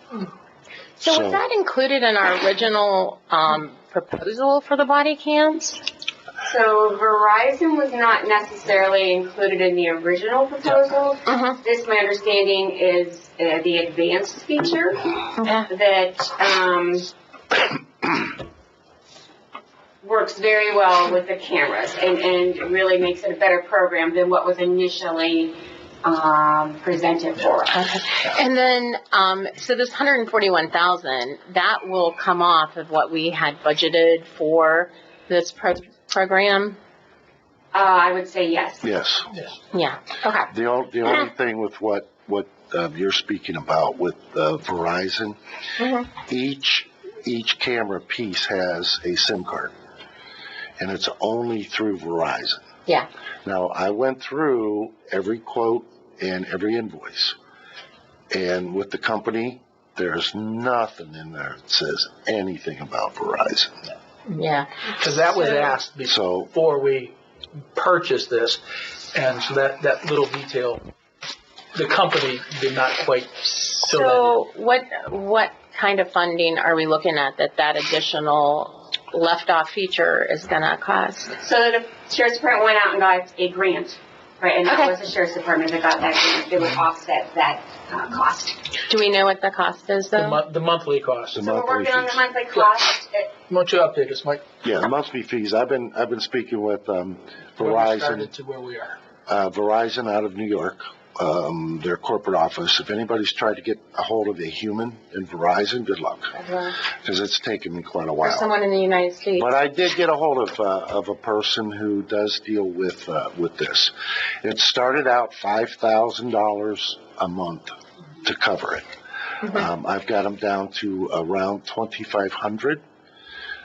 So So- was that included in our original um, proposal for the body cams? So Verizon was not necessarily included in the original proposal. Mm-hmm. This, my understanding, is uh, the advanced feature Yeah. that um, works very well with the cameras and, and really makes it a better program than what was initially um, presented for us. And then, um, so this 141,000, that will come off of what we had budgeted for this pro- program? Uh, I would say yes. Yes. Yeah, okay. The only, the only thing with what, what, um, you're speaking about with, uh, Verizon, Mhm. each, each camera piece has a SIM card. And it's only through Verizon. Yeah. Now, I went through every quote and every invoice. And with the company, there's nothing in there that says anything about Verizon. Yeah, Because that was So- asked So- before we purchased this, and so that, that little detail, the company did not quite fill that so what, what kind of funding are we looking at that that additional left-off feature is gonna cost? So the sheriff's department went out and got a grant, right? And that Okay. was the sheriff's department that got that grant. They would offset that uh, cost. Do we know what the cost is in. The though? mon- the monthly cost. The So we're monthly working on the fees. monthly cost. Uh, Why don't you update us, Mike? Yeah, monthly fees. I've been, I've been speaking with, um, where we Verizon. started To where we are. uh, Verizon out of New York, um, their corporate office. If anybody's tried to get a hold of a human in Verizon, good luck, because it's taken me quite a Or while. uh, someone in the United States? But I did get a hold of, uh, of a person who does deal with, uh, with this. It started out five thousand dollars a month to cover it. Um, I've got them down to around twenty-five hundred.